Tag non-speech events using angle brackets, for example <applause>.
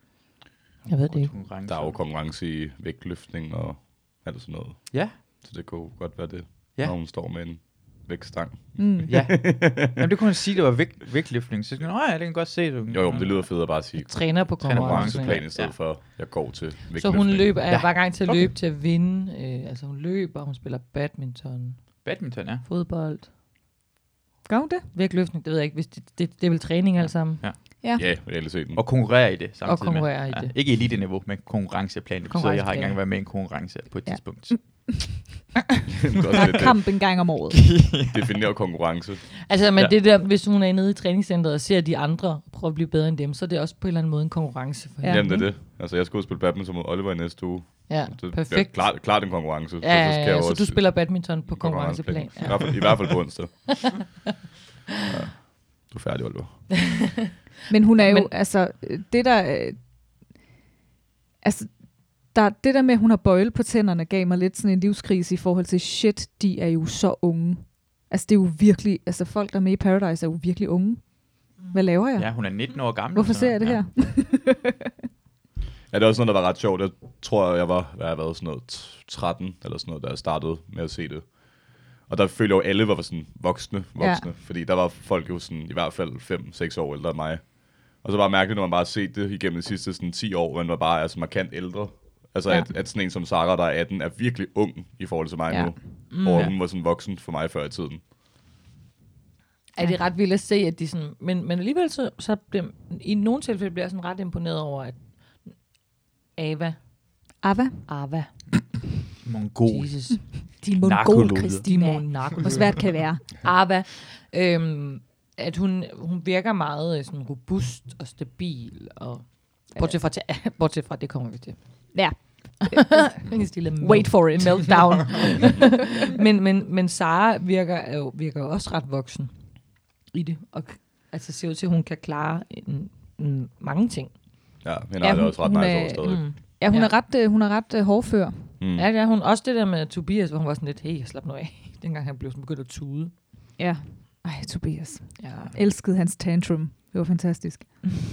Jeg ved det ikke. Konkurrence. Der er jo konkurrence i vægtløftning og alt sådan noget. Ja. Så det kunne godt være det, Ja. ja. når hun står med en vægtstang. Mm. <laughs> Ja. Jamen, det kunne han sige, det var vægt, vægtløftning. Så skal jeg, ja, det kan jeg godt se. Jo, jo, men det lyder fedt at bare sige Træner på konkurrenceplan. konkurrenceplan i stedet Ja. ja. for, jeg går til vægtløftning. Så hun løber, Ja. ja. var i gang til at Okay. løbe til at vinde. Øh, altså hun løber, hun spiller badminton, Badminton, ja. fodbold, Gør hun det? vægtløftning, det ved jeg ikke, hvis det, det, det er vel træning alt sammen. Ja. Ja, realiteten. Og konkurrere i det samtidig konkurrere i med. det. ikke elite-niveau, men konkurrenceplan. Det betyder, jeg har ikke Konkurrenceplan. engang været med i en konkurrence på et Ja. <laughs> tidspunkt. Det er Der også er lidt kamp en gang om <laughs> året. det. Definere konkurrence. Altså, men Ja. ja. det der, hvis hun er nede i træningscenteret og ser de andre prøve at blive bedre end dem, så er det også på en eller anden måde en konkurrence for Ja. hende. Jamen, det ikke? er det. Altså, jeg skal ud og spille badminton mod Oliver i næste uge. Mm. Ja, Det er perfekt. klart, klart en konkurrence. Ja, ja, ja, så du spiller badminton på konkurrenceplan. I, Ja. hvert fald, I hvert fald <laughs> på onsdag. Ja. Du er færdig, Oliver. <laughs> <laughs> Men hun er jo, Men- men, altså, øh, det der... øh, Altså, der, det der med, at hun har bøjle på tænderne, gav mig lidt sådan en livskrise i forhold til, shit, de er jo så unge. Altså, det er jo virkelig... Altså, folk, der er med i Paradise, er jo virkelig unge. Hvad laver jeg? Ja, hun er 19 år gammel. Hvorfor så- ser jeg det ja. her? Ja, det er også noget, der var ret sjovt. Jeg tror, jeg var, hvad har jeg været sådan noget, 13 eller sådan noget, da jeg startede med at se det. Og der følte jeg jo, alle var sådan voksne, voksne. Ja. Fordi der var folk jo sådan, i hvert fald 5-6 år ældre end mig. Og så var det mærkeligt, når man bare har set det igennem de sidste sådan 10 år, men man bare er så markant ældre. Altså, ja. Ja. at, at sådan en som Sara, der er 18, er virkelig ung i forhold til mig ja. Ja. nu. Mm, og hun var sådan voksen for mig før i tiden. Er det er ret vildt at se, at de sådan... Men, men alligevel så, så bliver, i nogle tilfælde bliver jeg sådan ret imponeret over, at Ava, Ava? Ava, Mongol. Jesus, <laughs> De er Narkoloder. mongol, de Christina. monarker. Hvor svært kan det <laughs> være? Arva, øhm, at hun, hun virker meget øh, sådan robust og stabil. Og, bortset, fra til, <laughs> bortset fra, det kommer vi til. <laughs> Ja. En stille Wait <laughs> for it. meltdown. Mm. <laughs> men, men, men Sara virker, er jo, virker jo også ret voksen i det. Og k- altså ser ud til, at hun kan klare en, en, mange ting. Ja, hende Ja, ja, har det hun- også ret hun nice er- over stadig. Mm. Ja, hun Ja. er ret, øh, hun er ret øh, hårdfør. Mm. Ja, det er hun. Også det der med Tobias, hvor hun var sådan lidt, hey, slap nu af. <laughs> Dengang han blev sådan begyndt at tude. Ja. Ej, Tobias. Ja. Elskede hans tantrum. Det var <laughs> fantastisk.